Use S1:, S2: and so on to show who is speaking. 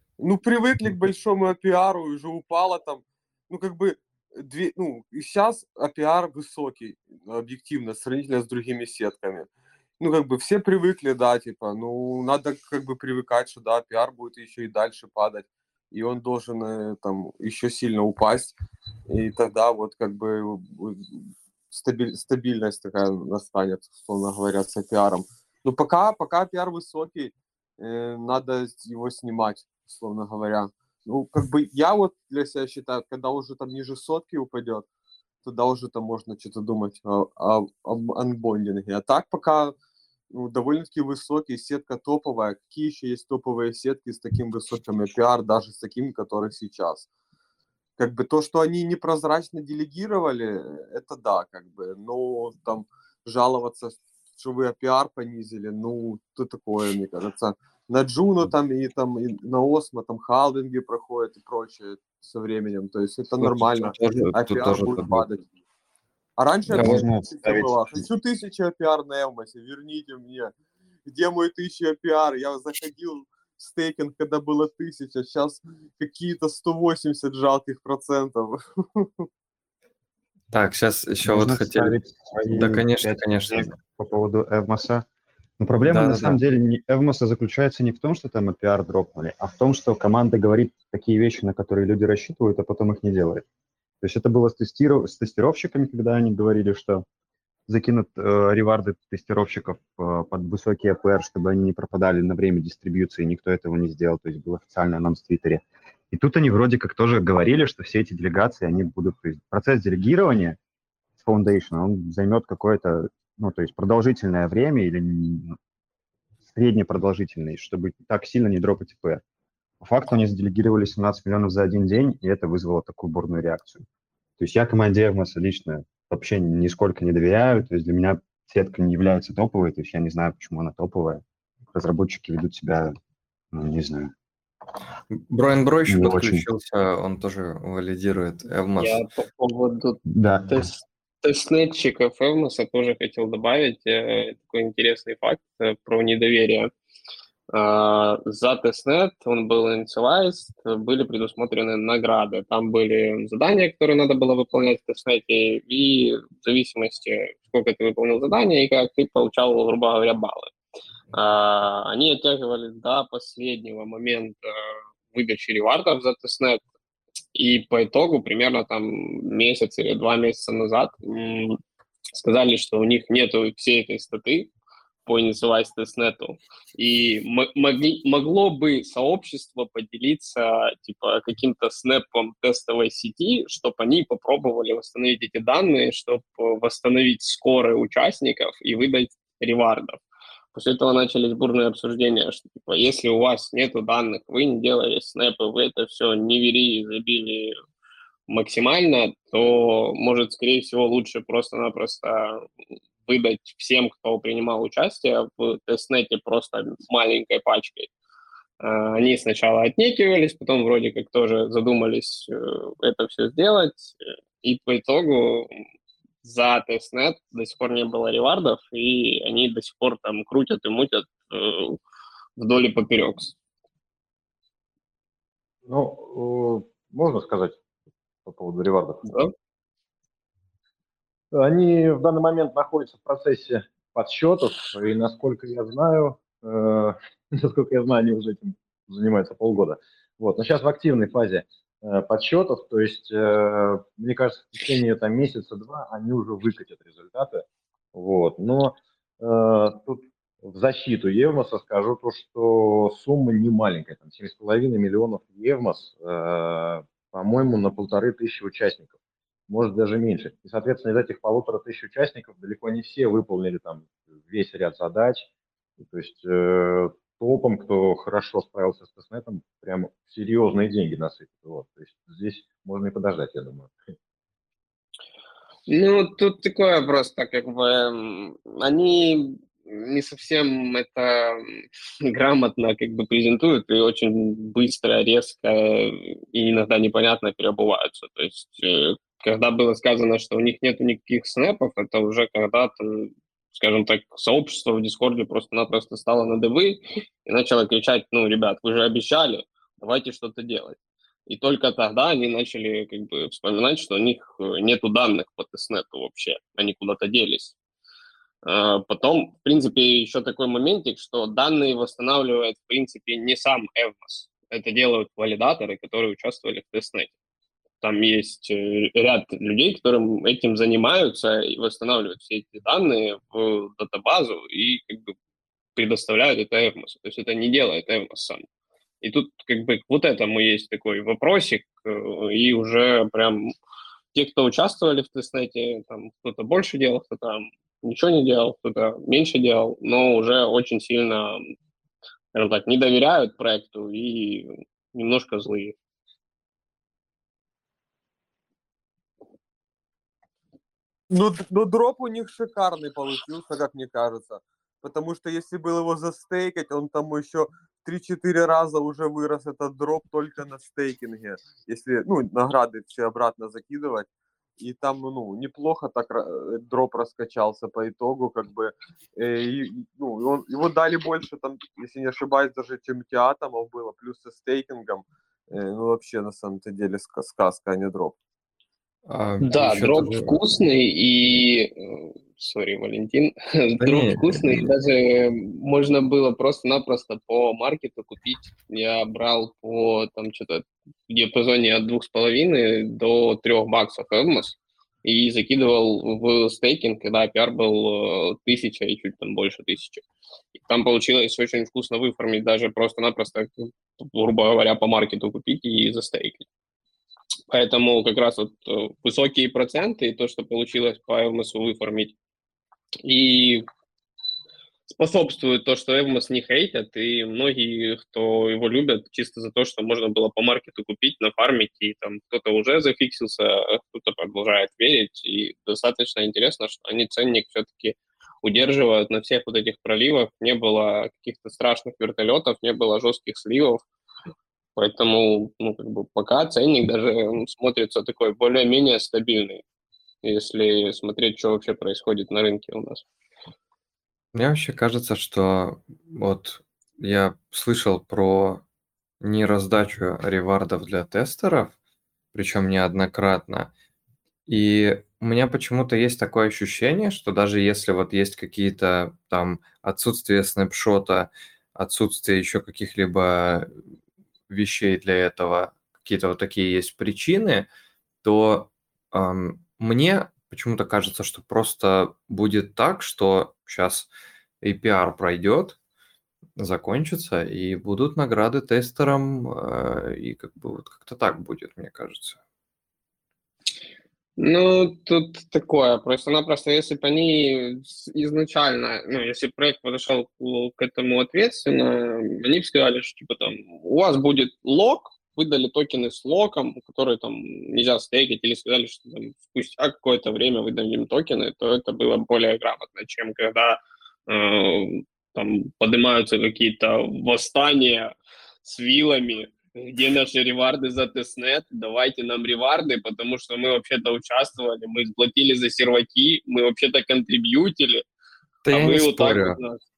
S1: Ну, привыкли к большому APR, уже упало там, ну, как бы, две, ну, и сейчас APR высокий, объективно, сравнительно с другими сетками. Ну, как бы, все привыкли, да, типа, ну, надо, как бы, привыкать, что, да, APR будет еще и дальше падать, и он должен, э, там, еще сильно упасть, и тогда, вот, как бы, стабиль, стабильность такая настанет, условно говоря, с APR. Но пока, пока APR высокий, э, надо его снимать, условно говоря. Ну, как бы я вот для себя считаю, когда уже там ниже сотки упадет, тогда уже там можно что-то думать о, о- об анбондинге. А так пока ну, довольно-таки высокий, сетка топовая. Какие еще есть топовые сетки с таким высоким APR, даже с такими, которые сейчас? Как бы то, что они непрозрачно делегировали, это да, как бы, но там жаловаться, что вы APR понизили, ну, то такое, мне кажется. На Джуно там и там и на Осмо там халвинги проходят и прочее со временем, то есть это
S2: Тут-
S1: нормально.
S2: тут тоже- тут
S1: APR
S2: тоже
S1: будет падать. А раньше
S2: Да, можно
S1: была. Хочу тысячу APR на Элмосе, верните мне. Где мой тысяча APR? Я заходил в стейкинг, когда было тысяча, сейчас какие-то 180 жалких процентов.
S2: Так, сейчас еще
S3: Можно
S2: вот хотели... Да, конечно, конечно.
S3: По поводу Эвмоса. Но проблема на
S2: Да-да-да.
S3: самом деле не, Эвмоса заключается не в том, что там APR дропнули, а в том, что команда говорит такие вещи, на которые люди рассчитывают, а потом их не делает. То есть это было с, тестиров- с тестировщиками, когда они говорили, что закинут э, реварды тестировщиков э, под высокий APR, чтобы они не пропадали на время дистрибьюции, никто этого не сделал, то есть был официальный анонс в Твиттере. И тут они вроде как тоже говорили, что все эти делегации, они будут, то есть процесс делегирования с Foundation, он займет какое-то, ну, то есть продолжительное время или среднепродолжительный, чтобы так сильно не дропать ИП. По факту они заделегировали 17 миллионов за один день, и это вызвало такую бурную реакцию. То есть я команде Эвмоса лично вообще нисколько не доверяю, то есть для меня сетка не является топовой, то есть я не знаю, почему она топовая. Разработчики ведут себя, ну, не знаю.
S2: Брайан Бро еще
S3: Не очень.
S2: подключился, он тоже валидирует Эвмос.
S4: Я по поводу
S3: Да.
S4: тест, тестнетчиков Эвмоса тоже хотел добавить э, такой интересный факт э, про недоверие. А, За тестнет он был incialized, были предусмотрены награды. Там были задания, которые надо было выполнять в тестнете, и в зависимости, сколько ты выполнил задания и как ты получал, грубо говоря, баллы. А, Они оттягивались до последнего момента выдачи ревардов за тестнет, и по итогу примерно там месяц или два месяца назад сказали, что у них нету всей этой статы по Initialize тестнету, и могли, могло бы сообщество поделиться типа каким-то снэпом тестовой сети, чтобы они попробовали восстановить эти данные, чтобы восстановить скоры участников и выдать ревардов. После этого начались бурные обсуждения, что типа, если у вас нету данных, вы не делали снэпы, вы это все не вели и забили максимально, то, может, скорее всего, лучше просто-напросто выдать всем, кто принимал участие в тестнете просто маленькой пачкой. Э, Они сначала отнекивались, потом вроде как тоже задумались э, это все сделать, э, и по итогу за тестнет до сих пор не было ревардов, и они до сих пор там крутят и мутят э, вдоль и поперек.
S5: Ну, э, можно сказать по поводу ревардов?
S4: Да?
S5: Они в данный момент находятся в процессе подсчетов, и насколько я знаю, э, насколько я знаю, они уже этим занимаются полгода. Вот, но сейчас в активной фазе подсчетов, то есть, э, мне кажется, в течение там, месяца-два они уже выкатят результаты. Вот, но э, тут в защиту Евмоса скажу то, что сумма не маленькая, там 7,5 миллионов Евмос, э, по-моему, на полторы тысячи участников. может даже меньше. И, соответственно, из этих полутора тысяч участников далеко не все выполнили там весь ряд задач. То есть э, топом, кто хорошо справился с тестнетом, прям серьезные деньги насыпят. Вот. То есть здесь можно и подождать, я думаю.
S4: Ну, тут такой вопрос, так как бы они не совсем это грамотно как бы презентуют и очень быстро, резко и иногда непонятно переобуваются. То есть, э, когда было сказано, что у них нет никаких снэпов, это уже когда-то, скажем так, сообщество в Дискорде просто-напросто стало на дывы и начало кричать, ну, ребят, вы же обещали, давайте что-то делать. И только тогда они начали как бы вспоминать, что у них э, нету данных по тестнету вообще, они куда-то делись. А, потом, в принципе, еще такой моментик, что данные восстанавливает, в принципе, не сам Evmos. Это делают валидаторы, которые участвовали в тестнете. Там есть э, ряд людей, которым этим занимаются и восстанавливают все эти данные в датабазу и как бы предоставляют это Evmos. То есть это не делает Evmos сам. И тут как бы вот этому есть такой вопросик, э, и уже прям те, кто участвовали в тестнете, там кто-то больше делал, кто-то ничего не делал, кто-то меньше делал, но уже очень сильно, скажем так, не доверяют проекту и немножко злые.
S1: Ну, ну, дроп у них шикарный получился, как мне кажется. Потому что если был его застейкать, он там еще 3-4 раза уже вырос этот дроп только на стейкинге. Если, ну, награды все обратно закидывать. И там, ну, неплохо так э, дроп раскачался по итогу, как бы. Э, и, ну, он, его дали больше, там, если не ошибаюсь, даже чем театомов было, плюс со стейкингом. Э, ну, вообще, на самом-то деле, сказка, а не дроп.
S4: А, да, дроп тоже... вкусный и сори, Валентин, да друг нет, вкусный, нет. даже можно было просто-напросто по маркету купить. Я брал по там что-то в диапазоне от двух с половиной до трех баксов Эвмос и закидывал в стейкинг, когда APR был э, тысяча и чуть там больше тысячи. И там получилось очень вкусно выформить, даже просто-напросто, грубо говоря, по маркету купить и застейкать. Поэтому как раз вот э, высокие проценты и то, что получилось по Эвмосу выформить, и способствует то, что Эвмос не хейтят, и многие, кто его любят, чисто за то, что можно было по маркету купить, нафармить, и там кто-то уже зафиксился, а кто-то продолжает верить, и достаточно интересно, что они ценник все-таки удерживают на всех вот этих проливах, не было каких-то страшных вертолетов, не было жестких сливов, поэтому, ну, как бы пока ценник даже смотрится такой более-менее стабильный если смотреть, что вообще происходит на рынке у нас.
S2: Мне вообще кажется, что вот я слышал про нераздачу ревардов для тестеров, причем неоднократно. И у меня почему-то есть такое ощущение, что даже если вот есть какие-то там отсутствие снапшота, отсутствие еще каких-либо вещей для этого, какие-то вот такие есть причины, то эм, мне почему-то кажется, что просто будет так, что сейчас APR пройдет, закончится, и будут награды тестерам, э, и как бы вот как-то так будет, мне кажется.
S4: Ну, тут такое, просто-напросто, если бы они изначально, ну, если проект подошел к этому ответственно, они бы сказали, что, типа, там, у вас будет лог, выдали токены с локом, которые там нельзя стейкать, или сказали, что там, спустя какое-то время выдадим токены, то это было более грамотно, чем когда э, там поднимаются какие-то восстания с вилами, где наши реварды за тестнет, давайте нам реварды, потому что мы вообще-то участвовали, мы платили за серваки, мы вообще-то контрибьютили,
S2: да а я мы не вот спорю. так вот